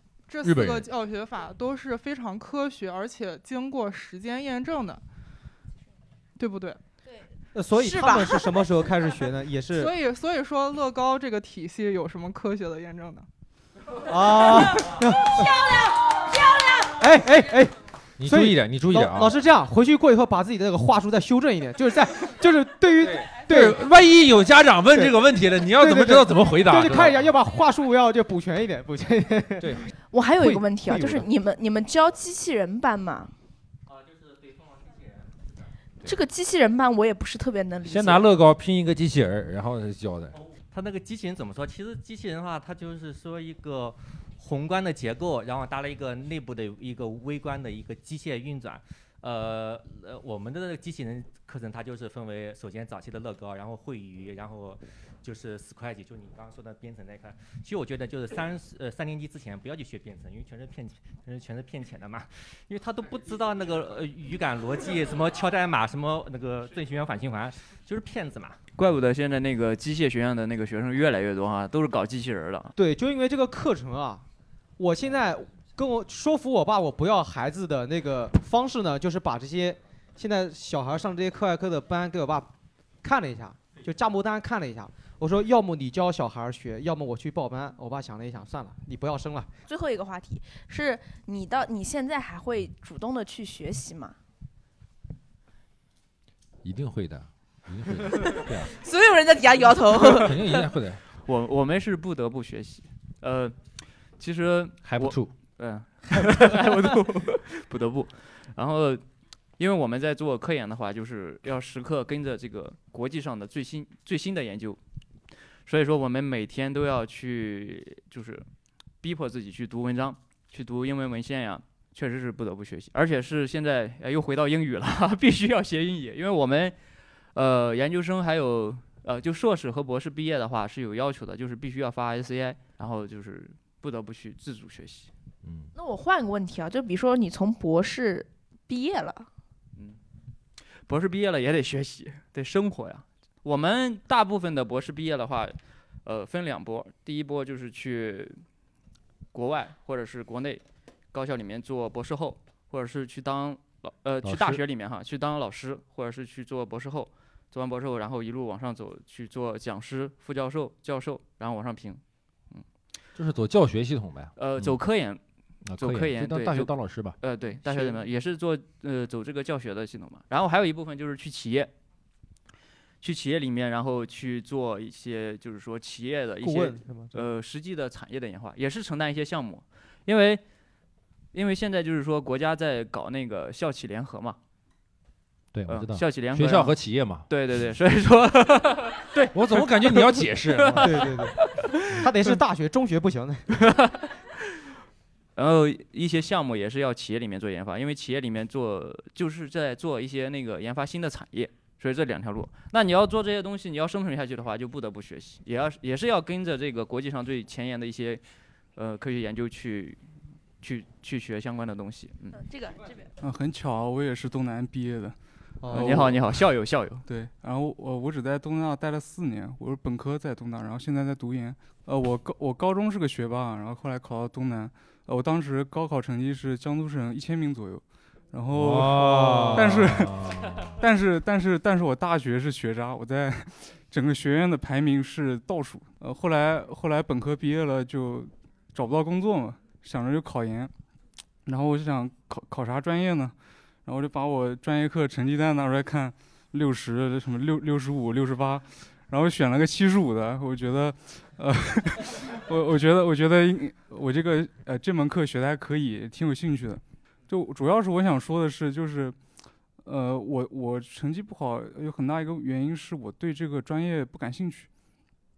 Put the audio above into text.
这日四本个人教学法都是非常科学，而且经过时间验证的，对不对？呃所以是他吧们是什么时候开始学呢？也是所以，所以说乐高这个体系有什么科学的验证呢？ 啊，漂亮漂亮！哎哎哎，你所注以意点，你注意点啊！老老师这样，回去过以后把自己的那个话术再修正一点，就是在就是对于 对，对万一有家长问这个问题了，你要怎么知道怎么回答？对，就看一下，要把话术要就补全一点，补全一点。对，我还有一会个问题啊，会有就是的你们你们教机器人班吗？哦这个机器人班我也不是特别能理解。先拿乐高拼一个机器人儿，然后再教的。它那个机器人怎么说？其实机器人的话，它就是说一个宏观的结构，然后搭了一个内部的一个微观的一个机械运转。呃呃，我们的机器人课程它就是分为首先早期的乐高，然后绘鱼，然后就是死会计，就你刚刚说的编程那一块。其实我觉得就是三呃三年级之前不要去学编程，因为全是骗全是全是骗钱的嘛，因为他都不知道那个呃语感逻辑，什么敲代码，什么那个正循环反循环，就是骗子嘛。怪不得现在那个机械学院的那个学生越来越多啊，都是搞机器人儿的。对，就因为这个课程啊，我现在跟我说服我爸我不要孩子的那个方式呢，就是把这些现在小孩上这些课外课的班给我爸看了一下，就价目单看了一下。我说，要么你教小孩学，要么我去报班。我爸想了一想，算了，你不要生了。最后一个话题是你到你现在还会主动的去学习吗？一定会的，一定会 的，对啊，所有人在底下摇头。肯定一定会的，我我们是不得不学习，呃，其实还不我错。嗯， 还不得不不得不，然后因为我们在做科研的话，就是要时刻跟着这个国际上的最新最新的研究，所以说我们每天都要去就是逼迫自己去读文章，去读英文文献呀。确实是不得不学习，而且是现在、呃、又回到英语了， 必须要学英语，因为我们呃研究生还有呃就硕士和博士毕业的话是有要求的，就是必须要发 SCI，然后就是不得不去自主学习。那我换个问题啊，就比如说你从博士毕业了，博士毕业了也得学习，得生活呀。我们大部分的博士毕业的话，呃，分两波，第一波就是去国外或者是国内高校里面做博士后，或者是去当老呃老去师大学里面哈去当老师，或者是去做博士后。做完博士后，然后一路往上走，去做讲师、副教授、教授，然后往上评。就是走教学系统呗。嗯呃，走科研，啊走科科研研，就当对大学就当老师吧呃，对，大学是里面也是做呃走这个教学的系统嘛。然后还有一部分就是去企业，去企业里面，然后去做一些就是说企业的一顾些问是吗呃实际的产业的演化，也是承担一些项目，因为因为现在就是说国家在搞那个校企联合嘛，对，我嗯知道。校企联合学校然和后企业嘛。对对对，所以 说对我怎么感觉你要 解释对对 对，他得是大学、中学不行的。然后一些项目也是要企业里面做研发，因为企业里面做就是在做一些那个研发新的产业，所以这两条路。那你要做这些东西，你要生存下去的话，就不得不学习，也要也是要跟着这个国际上最前沿的一些呃科学研究去去去学相关的东西。嗯，这个这边嗯，很巧啊，我也是东南毕业的。哦呃你好我你好校友校友对，然后我呃我只在东大待了四年，我是本科在东大，然后现在在读研。呃，我高我高中是个学霸，然后后来考到东南，呃，我当时高考成绩是江苏省一千名左右，然后哇但 是 但是但是但是我大学是学渣，我在 整个学院的排名是倒数。呃，后来后来本科毕业了就找不到工作嘛，想着就考研，然后我就想考考啥专业呢？然后我就把我专业课成绩单拿出来看，六十什么六六十五六十八，然后选了个七十五的，我觉得，呃， 我我觉得我觉得应我这个呃这门课学的还可以，挺有兴趣的。就主要是我想说的是，就是，呃，我我成绩不好有很大一个原因是我对这个专业不感兴趣，